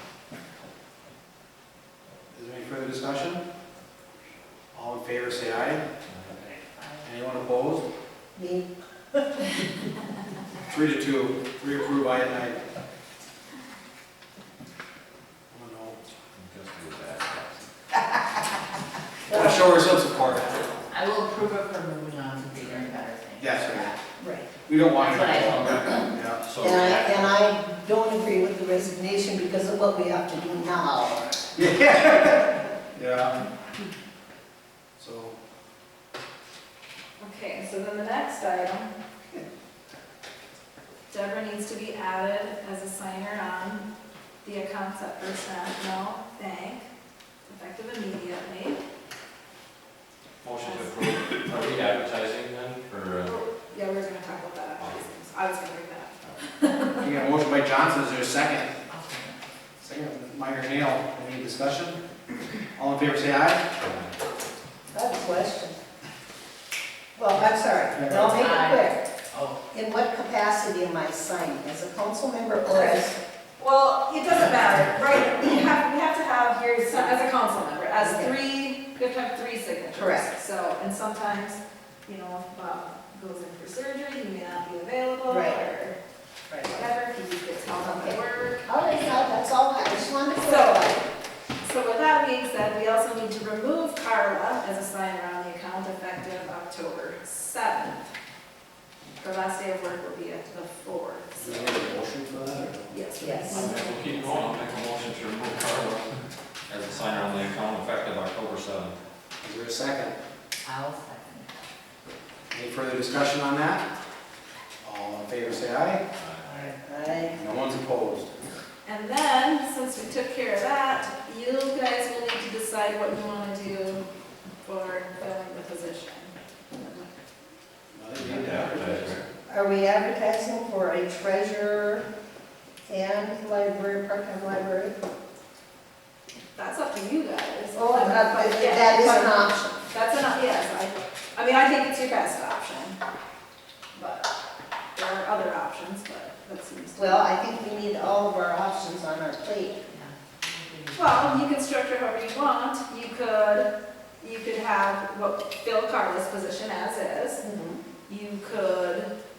Is there any further discussion? All in favor, say aye. Anyone opposed? Me, Three to two, three approve, aye and aye. Oh, no. Just do that. Gotta show her some support. I will approve of her moving on to bigger and better things. Yes, ma'am. right. We don't want to. That's what Yeah. So, And I, and I don't agree with the resignation because of what we have to do now. Yeah. So, Okay, so then the next item. Deborah needs to be added as a signer on the accounts at First National Bank, effective immediately. motion to approve, are we advertising then, or? uh, Oh, Yeah, we were gonna talk about that. I was gonna bring that up. you got a motion by Johnson, is there a second? Second, Meyer Nail, any discussion? All in favor, say aye. I have a question. Well, I'm sorry, I'll make it Oh. quick. In what capacity am I signing, as a council member or as? Well, it doesn't matter, right, we have, we have to have here, so- as a council member, as Okay. three, we have to have three signatures. Correct. So, and sometimes, you know, if Bob goes in for surgery, he may not be available, Right. or whatever, he just gets held up at Okay. work. All right, now, that's all, I just wanted to So- clarify. So with that being said, we also need to remove Carla as a signer on the account effective October seventh. Her last day of work will be at the fourth, Is so, there a motion for that, or? yes. Yes. We'll keep going, I'll make a motion to remove Carla as a signer on the account effective October seventh. Is there a second? I'll second. Any further discussion on that? All in favor, say aye. I, No one's opposed. And then, since we took care of that, you guys will need to decide what you want to do for filling the position. Another You have to advertise, right? are we advertising for a treasurer and library, part-time library? That's up to you guys. Oh, But- that but, yeah, that is but an option. That's enough, yes, I, I mean, I think it's your best option, but there are other options, but that seems. to- Well, I think we need all of our options on our plate. Well, you can structure however you want, you could, you could have what Phil Carla's position as is, you could